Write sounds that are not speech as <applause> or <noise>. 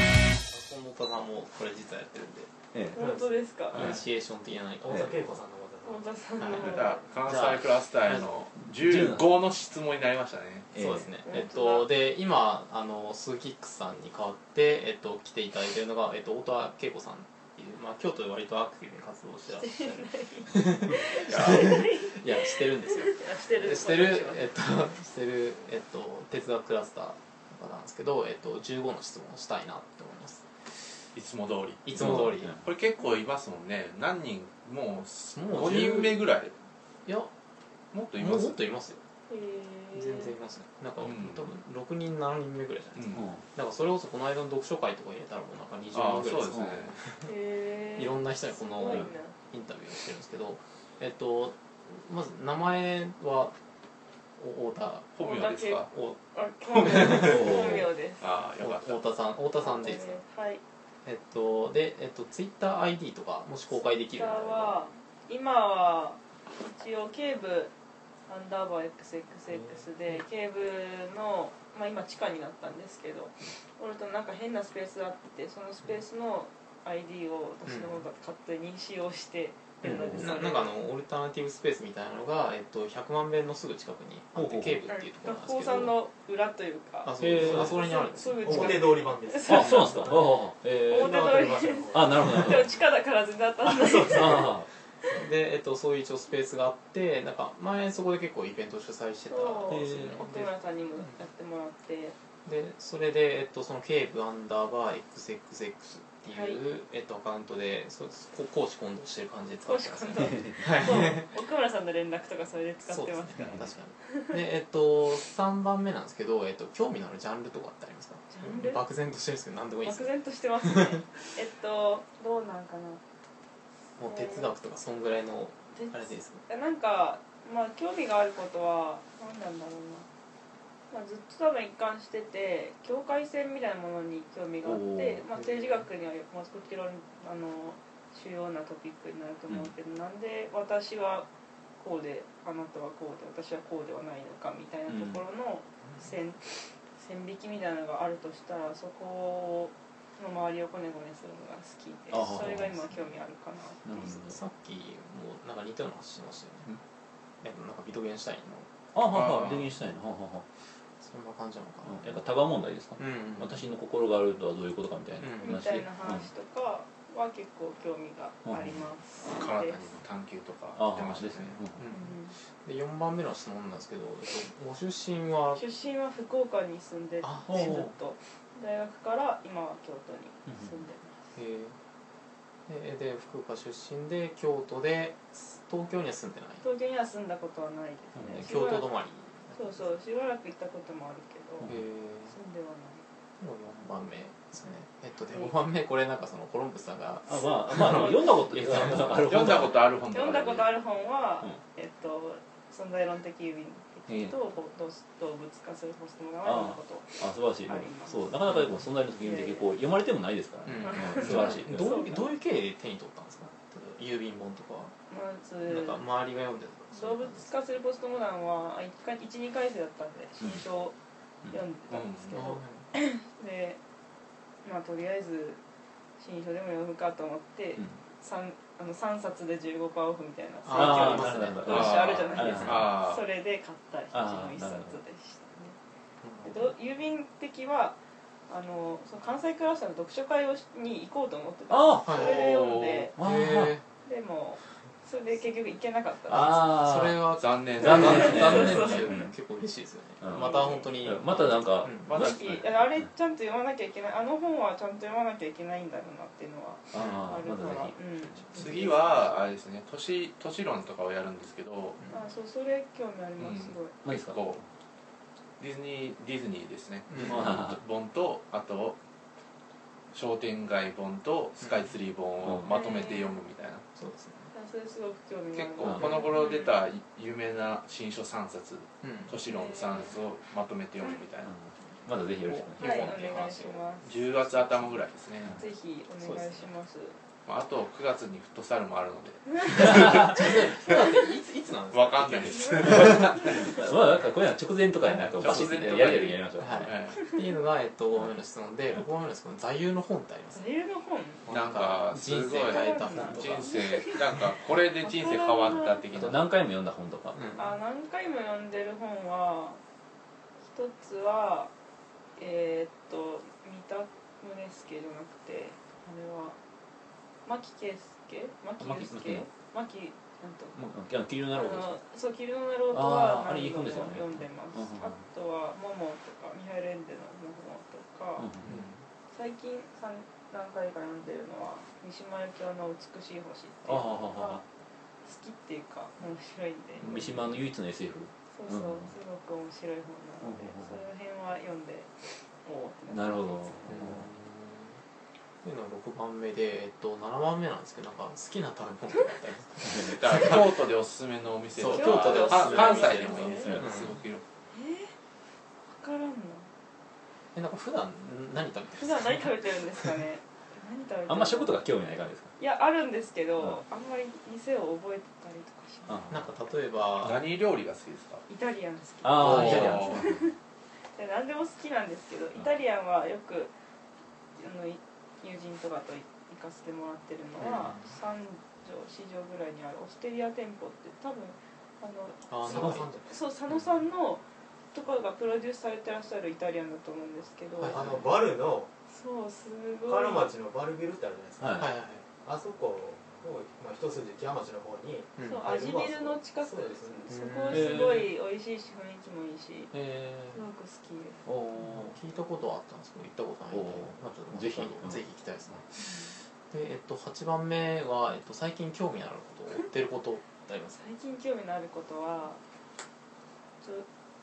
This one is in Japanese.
シエーション的な何か太田恵子さんのこ田さんの、はい関西クラスターへの15の質問になりましたねそうですね、えええっと、で今あのスーキックスさんに代わって、えっと、来ていただいているのが、えっと、太田恵子さんっていう、まあ、京都で割とアクティブに活動してらっしゃる <laughs> いやいやしてるん <laughs> ですよしてるでしてるえっとしてるえっと哲学クラスターの方なんですけど、えっと、15の質問をしたいなって思いますいつも通りいつも通り、これ結構いますもんね何人もうもう5人目ぐらいいやもっといもまうもすっといますよ全然いますねなんか、うん多分6人7人目ぐらいじゃないですか、うんなんかそれこそこの間の読書会とか入れたらもうなんかあ20人あぐらいうそですですねえいろんな人にこのインタビューをしてるんですけど、えっと、まず名前はお太田本名ですかお <laughs> あ本名本名ですああよかった太田さん太田さんでいいですかはいえっとで、えっと、ツイッター ID とかもし公開できるの下であればは今は一応警部アンダーバー XXX で警部のまあ今地下になったんですけど俺となんか変なスペースがあってそのスペースの ID を私の方が勝手に使用してるのでななんかあのオルタナティブスペースみたいなのが、えっと、100万遍のすぐ近くにあっほうほてうケーブっていうところなんで学す校けどさんの裏というかあそうですあそこにあるんですすぐと近表く通り版ですあ、そうなんですか。ああえ表ー通表通り版あ、なるほど。なでるも地下だから全然当たんないほどあで、えっと、そういう一応スペースがあってなんか前そこで結構イベントを主催してたんですよね大で人さんにもやってもらってでそれで、えっと、そのケーブアンダーバー XXX っていう、はいえっと、アカウントでそうこ講師混同してる感じで使って少します今ね度そう奥村さんの連絡とかそれで使っそうてですまねすから確かにでえっと3番目なんですけど、えっと、興味のあるジャンルとかってありますかジャンル漠然としてるんですけど何でもいいです漠然としてますねえっとどうなんかなもう哲学とかそんぐらいのあれでいいですかえなんかまあ興味があることは何なんだろうな、まあ、ずっと多分一貫してて境界線みたいなものに興味があっおてー、まあ、政治学にはもちろんあの主要なトピックになると思うけど、なんで私はこうであなたはこうで私はこうではないのかみたいなところの線,、線引きみたいなのがあるとしたらそこの周りをこねこねするのが好きであははそれが今興味あるかなあなるさっきもうなんか似たような話してましたよね、えっとなんかビトゲンシュタインのほど。あ、はは、電源したいの。ははは。そんな感じなのかやっぱタガ問題ですか。な、うんうん私の心があるとはどういうことかみたいうんなみ話たいでな。話とかは結構興味があります。彼で方にも探求とかあやっあてましでたすねね。で4番目の質問なんですけど、えっと、ご出身はうん出身は福岡に住んでてあずっと大学から今は京都に住んでます。えーでで福岡出身で京都で東京には住んでない東京には住んだことはないです京ね。都しば止らくまりそうそうしばらく行ったこともあるけど、えー住んではなもう4番目ですねえっとで5番目これなんかそのコロンブスさんがあ、まあ、まあ、読んだこと。読んだことある本い。読んだことあるる本は、うんえっと存在論的郵便的と、動物化するホストの名前読んだこと。あ、素晴らしい。そう、なかなかでも、存在の時に的こう、読まれてもないですから。うん素晴らしい。どういうどういう経緯で手に取ったんですか郵便本とかはまずなんか周りが読んでるとか動物化するポストモダンは12回生だったんで新書を読んでたんですけど、でまあとりあえず新書でも読むかと思って、三あの3冊で15%オフみたいなあー盛況のなるほど雑誌あるじゃないですかあーそれで買った一の一冊でしたねでど郵便的はあのその関西クラスターの読書会をしに行こうと思ってたあそれで読んであえでもそれで結局行けなかったんですあそれは残念残念ですね残念ですけど結構嬉しいですよねうんまた本当にまたなんか、うんまだぜひいやあれちゃんと読まなきゃいけないあの本はちゃんと読まなきゃいけないんだろうなっていうのはあああ、るまかだら、ぜうん、次はあれですね都市都市論とかをやるんですけどあそうそれ興味あります、すごいひ。まあ、いいですか。こうディズニーディズニーですねうんあ本とあと商店街本とスカイツリー本をまとめて読むみたいなそうですねあそれすごく興味があ結る構この頃出た有名な新書3冊うん都市論3冊をまとめて読むみたいなまだぜひよろしくお願いします。はいお願いします10月頭ぐらいですねぜひお願いしますまあ、あと9月にフットサルもあるのでいついつなんですかわかんないです、はいまあなんかこういうのは直前とかになんかバシッ直前てとやかりにやりやりましょうっていうのが、えっと、5番目の質問で6番目の質問座右の本ってあります座右の本なんか人生変えた本とか人生なんかこれで人生変わった的あとな何回も読んだ本とかうんあ何回も読んでる本は一つはえーっと三田宗介じゃなくてあれは牧圭介牧圭介牧なんともうあの気になるあほどのそう「キルノナロート」はあーあれい何い本度もですよね読んでますうんうんうんあとは「モモ」とかミハイル・エンデの「モモ」とか、うん最近三何回か読んでるのは「三島由紀夫の美しい星」っていうあはのはがは好きっていうか面白いんで、三島の唯一の SF そうそううんすごく面白い本なので、うんうんうんその辺は読んでおおってなるほどっていうのが6番目で、えっと、7番目なんですけどなんか好きな食べ物ってあったりだから京都でおすすめのお店とかそう京都でおすすめの関お店関西でもいいですよね、うんすごくよえー、分からんのえなんか普段ん何食べてるんです普か段何食べてるんですか <laughs> ね何食べてるあんま食とか興味ない感じですかいやあるんですけど、うんあんまり店を覚えてたりとかしないあなんか例えば何料理が好きですかイタリアン好きあーあイタリアンおーで何でも好きなんですけどイタリアンはよくあのい友人とかとい行かせてもらってるのはうん三条四条ぐらいにあるオステリア店舗って多分あのあすーごい中野さんそう佐野さんのとかがプロデュースされてらっしゃるイタリアンだと思うんですけど、はいあのバルのそうすごい原町のバルビルってあるじゃないですか、はいはいはいはいあそこを、まあ、一筋木屋町の方 <laughs> にうんそう味ビルの近くそうですねそこすごい美味しいし雰囲気もいいしえすごく好きですー、おー聞いたことはあったんですけど行ったことないんで、おーまあちょっとぜひぜひ行きたいですね、で、えっと、8番目は、えっと、最近興味のあること追ってることってありますか最近興味のあることは女